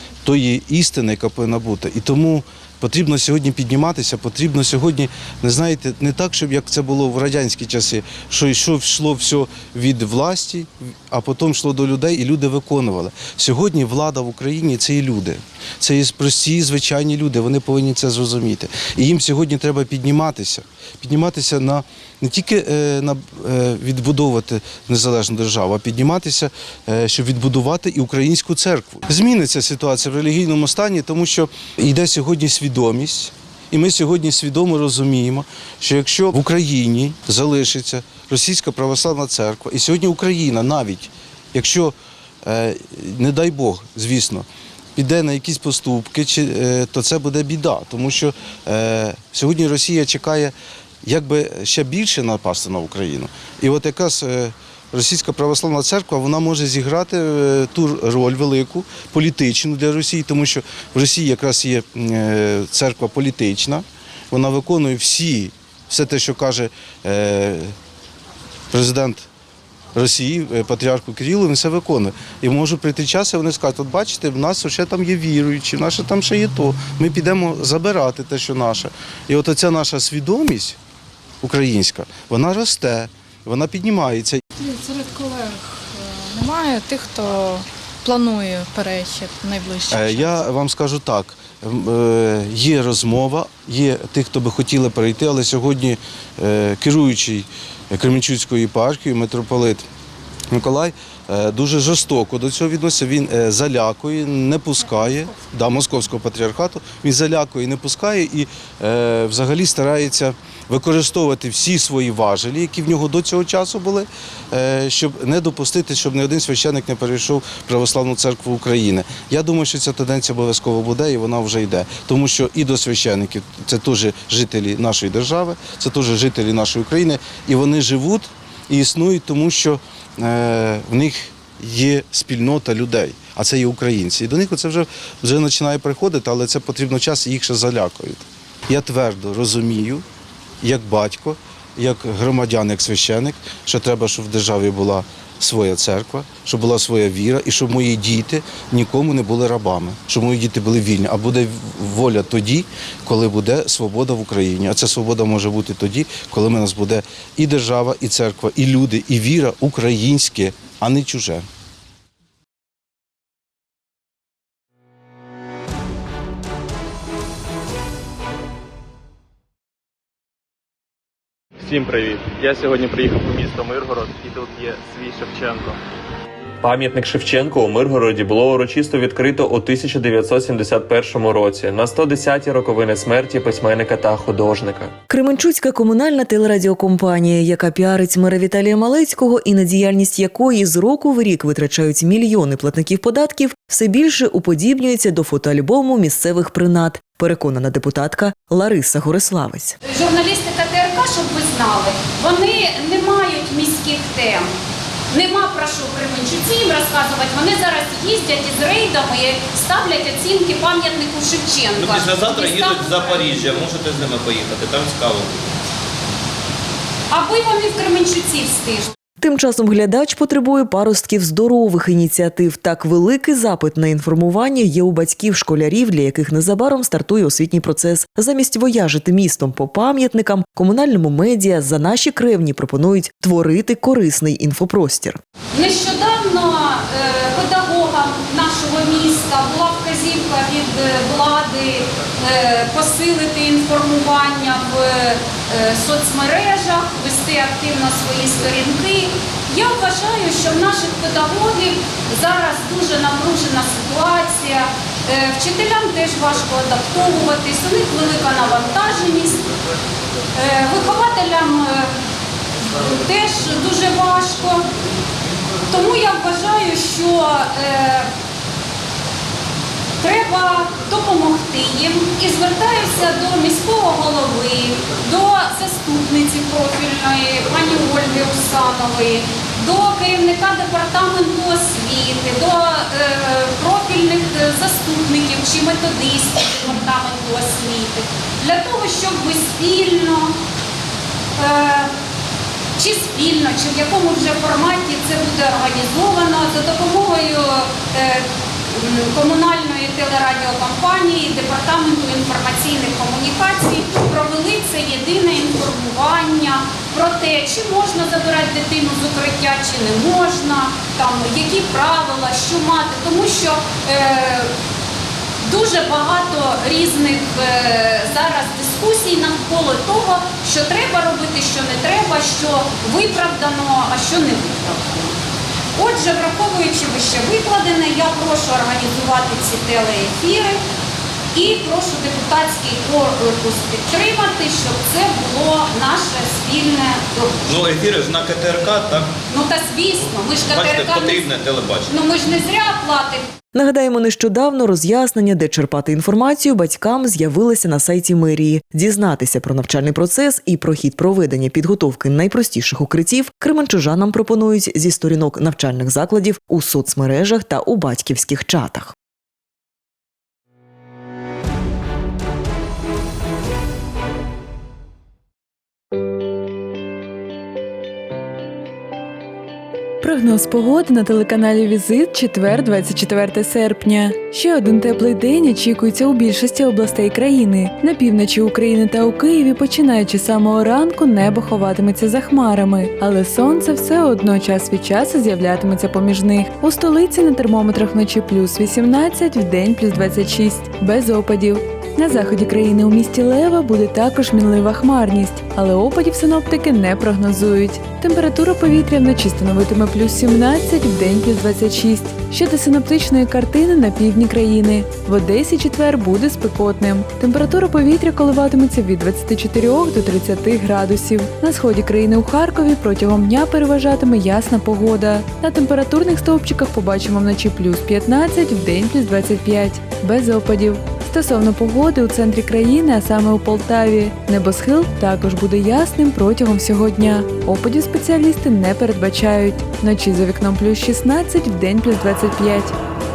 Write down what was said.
тої істини, яка повинна бути. І тому потрібно сьогодні підніматися, потрібно сьогодні, не знаєте, не так, щоб як це було в радянські часи, що йшло все від власті, а потім йшло до людей, і люди виконували. Сьогодні влада в Україні це і люди. Це і прості, звичайні люди. Вони повинні це зрозуміти. І їм сьогодні треба підніматися, підніматися на не тільки е, на е, відбудовувати незалежну державу, а підніматися, е, щоб відбудувати і українську церкву. Зміниться ситуація в релігійному стані, тому що йде сьогодні свідомість. І ми сьогодні свідомо розуміємо, що якщо в Україні залишиться російська православна церква, і сьогодні Україна навіть, якщо, е, не дай Бог, звісно, піде на якісь поступки, е, то це буде біда. Тому що е, сьогодні Росія чекає якби ще більше напасти на Україну. І от якраз Російська православна церква вона може зіграти е, ту роль велику політичну для Росії, тому що в Росії якраз є е, церква політична, вона виконує всі, все те, що каже е, президент Росії, патріарху Кирилу, він все виконує. І може прийти час, і вони скажуть, от бачите, в нас ще там є віруючі, в нас там ще є то. Ми підемо забирати те, що наше. І от оця наша свідомість українська, вона росте, вона піднімається. Серед колег е, немає тих, хто планує перехід найближчим Е, часом? Я вам скажу так: е, є розмова, є тих, хто би хотіли перейти, але сьогодні е, керуючий Кременчуцькою єпархією, митрополит Миколай. Е, Дуже жорстоко до цього відноситься. Він е, залякує, не пускає да, московського патріархату. Він залякує, не пускає і е, взагалі старається використовувати всі свої важелі, які в нього до цього часу були, щоб не допустити, щоб ні один священник не перейшов православну церкву України. Я думаю, що ця тенденція обов'язково буде і вона вже йде. Тому що і до священників це теж жителі нашої держави, це теж жителі нашої України, і вони живуть і існують, тому що в них є спільнота людей, а це є українці. І до них це вже, вже починає приходити, але це потрібно час, і їх ще залякують. Я твердо розумію, як батько, як громадян, як священик, що треба, щоб в державі була своя церква, щоб була своя віра, і щоб мої діти нікому не були рабами, щоб мої діти були вільні. А буде воля тоді, коли буде свобода в Україні. А ця свобода може бути тоді, коли в нас буде і держава, і церква, і люди, і віра українське, а не чуже. Всім привіт! Я сьогодні приїхав у місто Миргород і тут є свій Шевченко. Пам'ятник Шевченку у Миргороді було урочисто відкрито у 1971 році на 110-ті роковини смерті письменника та художника. Кременчуцька комунальна телерадіокомпанія, яка піарить мера Віталія Малецького і на діяльність якої з року в рік витрачають мільйони платників податків, все більше уподібнюється до фотоальбому місцевих принад. Переконана депутатка Лариса Гориславець. Журналістика Така, щоб ви знали, вони не мають міських тем. Нема про що Кременчуці їм розказувати. Вони зараз їздять із рейдами і ставлять оцінки пам'ятнику Шевченка. Ну, післязавтра І їдуть в ставлять- Запоріжжя, можете з ними поїхати, там цікаво. Аби вони в Кременчуці встигли. Тим часом глядач потребує паростків здорових ініціатив. Так великий запит на інформування є у батьків школярів, для яких незабаром стартує освітній процес. Замість вояжити містом по пам'ятникам, комунальному медіа за наші кревні пропонують творити корисний інфопростір. Нещодавно е, педагогам нашого міста була вказівка від влади е, посилити інформування в соцмережах, вести активно свої сторінки. Я вважаю, що в наших педагогів зараз дуже напружена ситуація. Е, Вчителям теж важко адаптовуватись, у них велика навантаженість. Е, Вихователям е, теж дуже важко. Тому я вважаю, що е, треба допомогти їм і звертаюся до міського голови, до заступниці профільної пані Ольги Усанової, до керівника департаменту освіти, до е, профільних заступників чи методистів департаменту освіти для того, щоб ви спільно. Е, чи спільно, чи в якому вже форматі це буде організовано за допомогою е, комунальної телерадіокомпанії, департаменту інформаційних комунікацій провели це єдине інформування про те, чи можна забирати дитину з укриття, чи не можна, там які правила, що мати, тому що. Е, Дуже багато різних е, зараз дискусій навколо того, що треба робити, що не треба, що виправдано, а що не виправдано. Отже, враховуючи вище викладене, я прошу організувати ці телеефіри і прошу депутатський корпус підтримати, щоб це було наше спільне доручення. Ну, ефіри ж на КТРК, так? Ну та звісно, ми ж Бачите, КТРК не потрібне телебачення. ну ми ж не зря платимо. Нагадаємо, нещодавно роз'яснення, де черпати інформацію, батькам з'явилися на сайті мерії. Дізнатися про навчальний процес і про хід проведення підготовки найпростіших укриттів кременчужанам пропонують зі сторінок навчальних закладів у соцмережах та у батьківських чатах. Прогноз погоди на телеканалі Візит четвер, 24 серпня. Ще один теплий день очікується у більшості областей країни. На півночі України та у Києві, починаючи з самого ранку, небо ховатиметься за хмарами, але сонце все одно час від часу з'являтиметься поміж них. У столиці на термометрах вночі плюс 18, в день плюс 26, без опадів. На заході країни у місті Лева буде також мінлива хмарність, але опадів синоптики не прогнозують. Температура повітря вночі становитиме плюс 17, в день плюс 26. Щодо синоптичної картини на півдні країни. В Одесі четвер буде спекотним. Температура повітря коливатиметься від 24 до 30 градусів. На сході країни у Харкові протягом дня переважатиме ясна погода. На температурних стовпчиках побачимо вночі плюс 15, в день плюс 25, без опадів. Стосовно погоди у центрі країни, а саме у Полтаві, небосхил також буде ясним протягом всього дня. Опадів спеціалісти не передбачають. Вночі за вікном плюс 16, в день плюс 25.